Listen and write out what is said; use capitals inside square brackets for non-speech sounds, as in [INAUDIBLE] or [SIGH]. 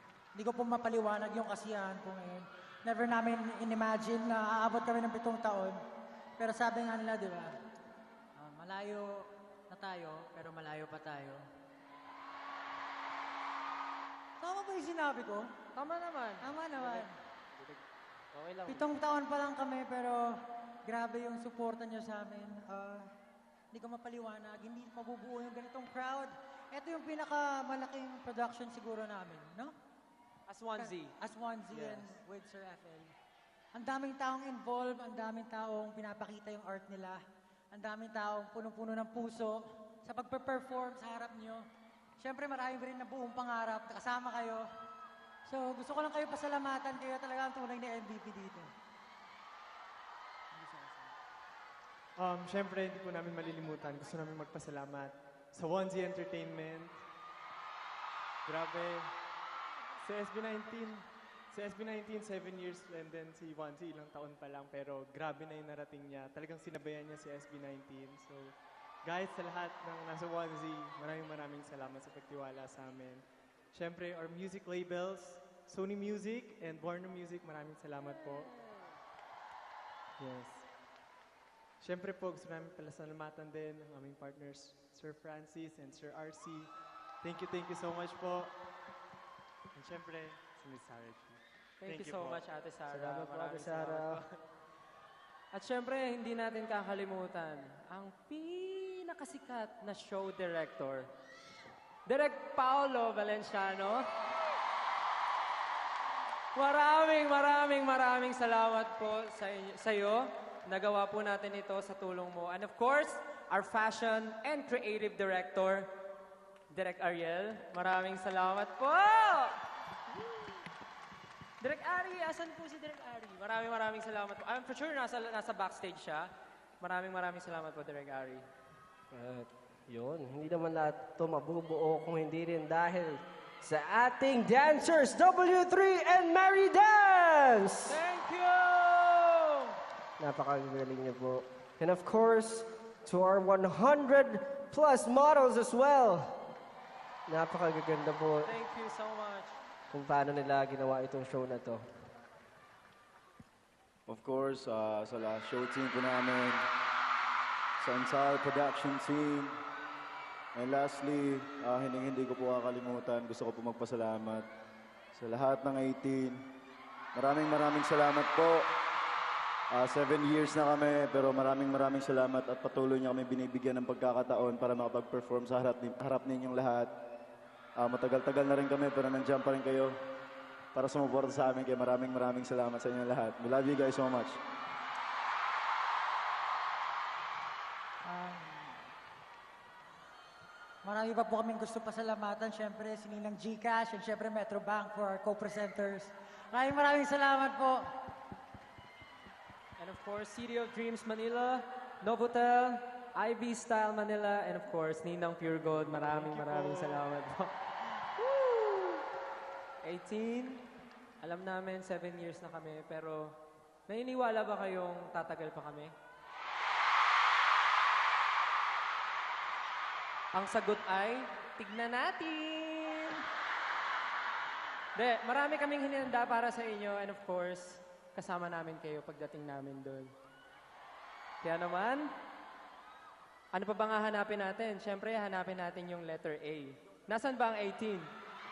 hindi ko po mapaliwanag yung kasiyahan po ngayon. Never namin in-imagine na aabot kami ng pitong taon. Pero sabi nga nila, di ba, malayo na tayo, pero malayo pa tayo. Tama ba yung sinabi ko? Tama naman. Tama naman. Okay lang. Pitong taon pa lang kami, pero grabe yung suporta niyo sa amin. Ah, hindi ko mapaliwanag, hindi mabubuo yung ganitong crowd. Ito yung pinakamalaking production siguro namin, no? As 1Z. As 1Z Yes. and with Sir FL. Ang daming taong involved, ang daming taong pinapakita yung art nila. Ang daming taong punong-puno ng puso sa pagpe-perform sa harap nyo. Siyempre marami rin na buong pangarap, kasama kayo. So gusto ko lang kayo pasalamatan, kayo talaga ang tunay na MVP dito. Um, Siyempre, hindi po namin malilimutan. Gusto namin magpasalamat sa 1Z Entertainment. Grabe. Sa SB19, sa SB19, 7 years and then si 1Z ilang taon pa lang pero grabe na yung narating niya. Talagang sinabayan niya si SB19. So, guys, sa lahat ng nasa 1Z, maraming maraming salamat sa pagtiwala sa amin. Siyempre, our music labels, Sony Music and Warner Music, maraming salamat po. Yes. Siyempre po, gusto namin palasalamatan din ang aming partners, Sir Francis and Sir RC. Thank you, thank you so much po. And siyempre, si Miss Sarah G. Thank, Thank you you so po. much, Ate Sarah. Salamat po, Ate Sarah. At syempre, hindi natin kakalimutan ang pinakasikat na show director, Direk Paolo Valenciano. Maraming, maraming, maraming salamat po sa inyo, sa iyo. Nagawa po natin ito sa tulong mo. And of course, our fashion and creative director, Direk Ariel. Maraming salamat po! Direk Ari, asan po si Direk Ari? Maraming maraming salamat po. I'm for sure nasa, nasa backstage siya. Maraming maraming salamat po, Direk Ari. At yun, hindi naman lahat ito mabubuo kung hindi rin dahil sa ating dancers, W3 and Mary Dance! Thank you! Napakagaling niyo po. And of course, to our 100 plus models as well. Napakaganda po Thank you so much. Kung paano nila ginawa itong show na to. Of course, ah, sa last show team po namin, sa entire production team, and lastly, ah, hindi ko po kakalimutan, gusto ko po magpasalamat sa lahat ng 18. Maraming maraming salamat po. Ah, seven years na kami, pero maraming maraming salamat at patuloy niyo kami binibigyan ng pagkakataon para makapag-perform sa harap, harap ninyong lahat. Ah, matagal-tagal na rin kami, pero nandiyan pa rin kayo para sumuporta sa amin. Kaya maraming maraming salamat sa inyo lahat. We love you guys so much. Um, marami pa po kaming gusto pasalamatan. Siyempre, si Ninang Gcash and siyempre Metrobank for our co-presenters. Maraming maraming salamat po. And of course, City of Dreams Manila, Novotel, IB Style Manila, and of course, Ninang Pure Gold. Maraming maraming salamat po. [LAUGHS] Woo! 18, alam namin 7 years na kami, pero naniniwala ba kayong tatagal pa kami? Ang sagot ay, tignan natin! De, marami kaming hinanda para sa inyo and of course, kasama namin kayo pagdating namin doon. Kaya naman, ano pa natin? Siyempre, natin yung letter A. Nasaan ba ang 18?